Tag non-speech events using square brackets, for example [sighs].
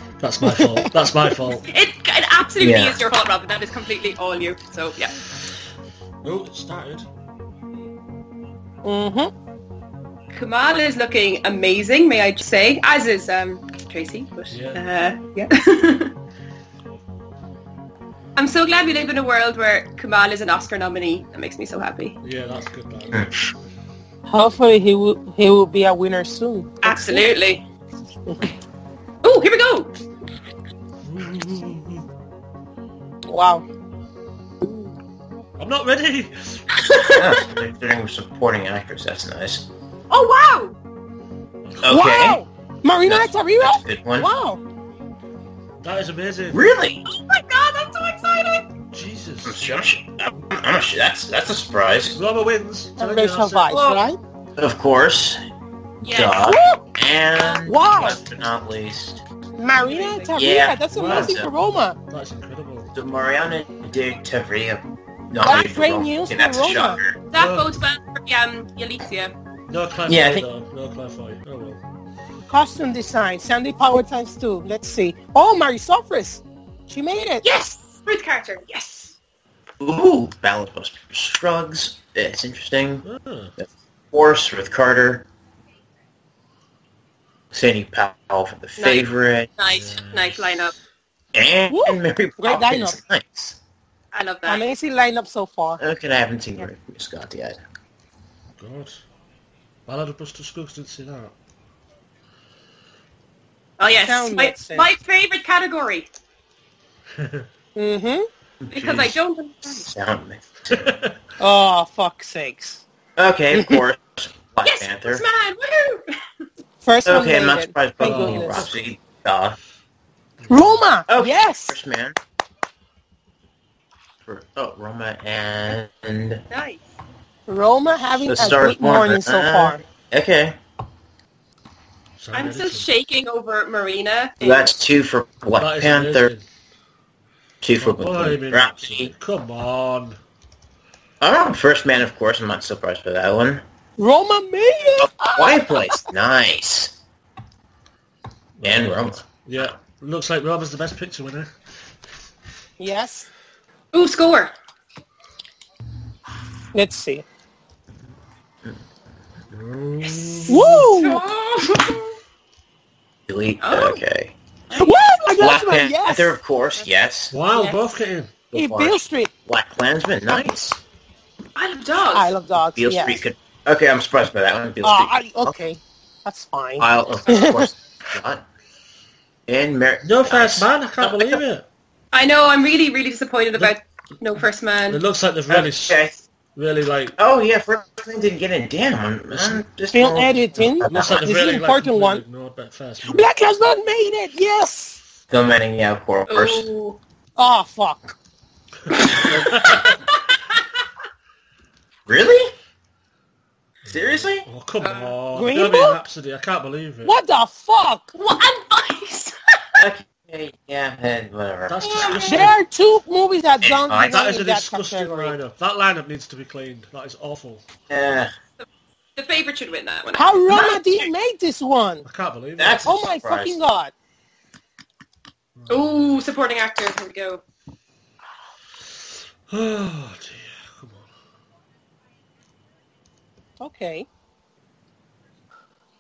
That's my fault. That's my [laughs] fault. It, it absolutely Yeah. is your fault, Robin. That is completely all you. So yeah. Oh, it started. Mm-hmm. Kamal is looking amazing, may I just say, as is um, Tracy. But yeah, [laughs] uh, yeah. I'm so glad we live in a world where Kamal is an Oscar nominee. That makes me so happy. Yeah, that's good. That. Hopefully he will he will be a winner soon. Absolutely. oh, here we go. Wow. I'm not ready. oh, [laughs] they're doing supporting actors. That's nice. Oh wow. Okay. Wow. Marina That's, Tyrera? that's a good one. Wow. That is amazing. Really? Oh my god, I'm so excited. Jesus. I'm sure. I'm, I'm sure that's that's a surprise. Rama wins. And Telling you they that's it. survive, Whoa. right? Of course. Yeah. Duh. Woo! And Wow. last but not least, Marina Tyrera, Yeah. that's Wow. amazing for Roma. That's incredible. the Mariana de Tavria. Not That's even great going- news and That's for a Roma. shocker. That Whoa. bodes well for um, Yalizia. No Claire Yeah, I Foy, think- though. No Claire Foy. Oh, well. Costume design, Sandy Power times two. Let's see. Oh, Mary Sopris. She made it. Yes, Ruth Carter. Yes. Ooh, Ballad Buster Shrugs. It's interesting. Ah. Force with Carter. Sandy Powell for the favorite. Nice, nice lineup. And Woo. Mary Great Poppins. Nice. I love that. Amazing lineup so far. Okay, I haven't seen Mary Scott yet. God. Ballad of Buster Scruggs didn't see that. oh yes, Sound my, makes sense. my favorite category [laughs] Mm-hmm. because I don't. understand. Sound mix. Oh, fuck sakes. Okay, [laughs] of course. Black Yes, Panther. Panther. man, woohoo! First one Okay, I'm not made it. surprised by Thank Oh, the goodness. Roxy. Uh, Roma. Okay. Yes. first man. For, oh, Roma and... Nice. Roma having The a Star is great Born. morning so Uh, far. Okay. Sam I'm still Edison. shaking over Marina. So that's two for Black That is Panther, amazing. two for Oh, I mean, Roxy. Come on. Oh, first man, of course. I'm not surprised by that one. Roma made Oh. Oh. it. Quiet Place. Nice. And Roma. Yeah. Looks like Roma's the best picture winner. Yes. Ooh, score. Let's see. [laughs] Yes. Woo! Oh. Delete. Oh. Okay. Woo! I got Black you. Yes. Panther, of course. Yes. Wow, Yes. both getting. Hey, Beale Street. Black Klansman. Nice. I love dogs. I love dogs. Beale yes. Street could. Okay, I'm surprised by that one. Beale Ah, Street. I- okay. That's fine. I'll, of course. [laughs] not. And Mer- No Nice. first man, I can't believe it. I know. I'm really, really disappointed about No First Man. It looks like they've really, s- Okay. really like. Oh yeah, first man didn't get in. Damn. I'm, Uh, I'm just Film editing. Looks like This they've is really an like, important one. completely ignored that first man. Black has not made it. Yes. Film editing. Yeah, of course. Oh, Oh fuck. Really? Seriously? [laughs] Oh come Uh, on! Green Bohemian Book? Rhapsody. I can't believe it. What the fuck? what advice! Okay, yeah, eh, whatever. That's disgusting. There are two movies that don't I- belong That is a in that disgusting category. lineup. That lineup needs to be cleaned. That is awful. Eh, [laughs] the favorite should win that one. How Roma did made this one? I can't believe it. that's a Oh my surprise. fucking god. Ooh, supporting actor. Here we go. [sighs] Oh dear. Come on. Okay.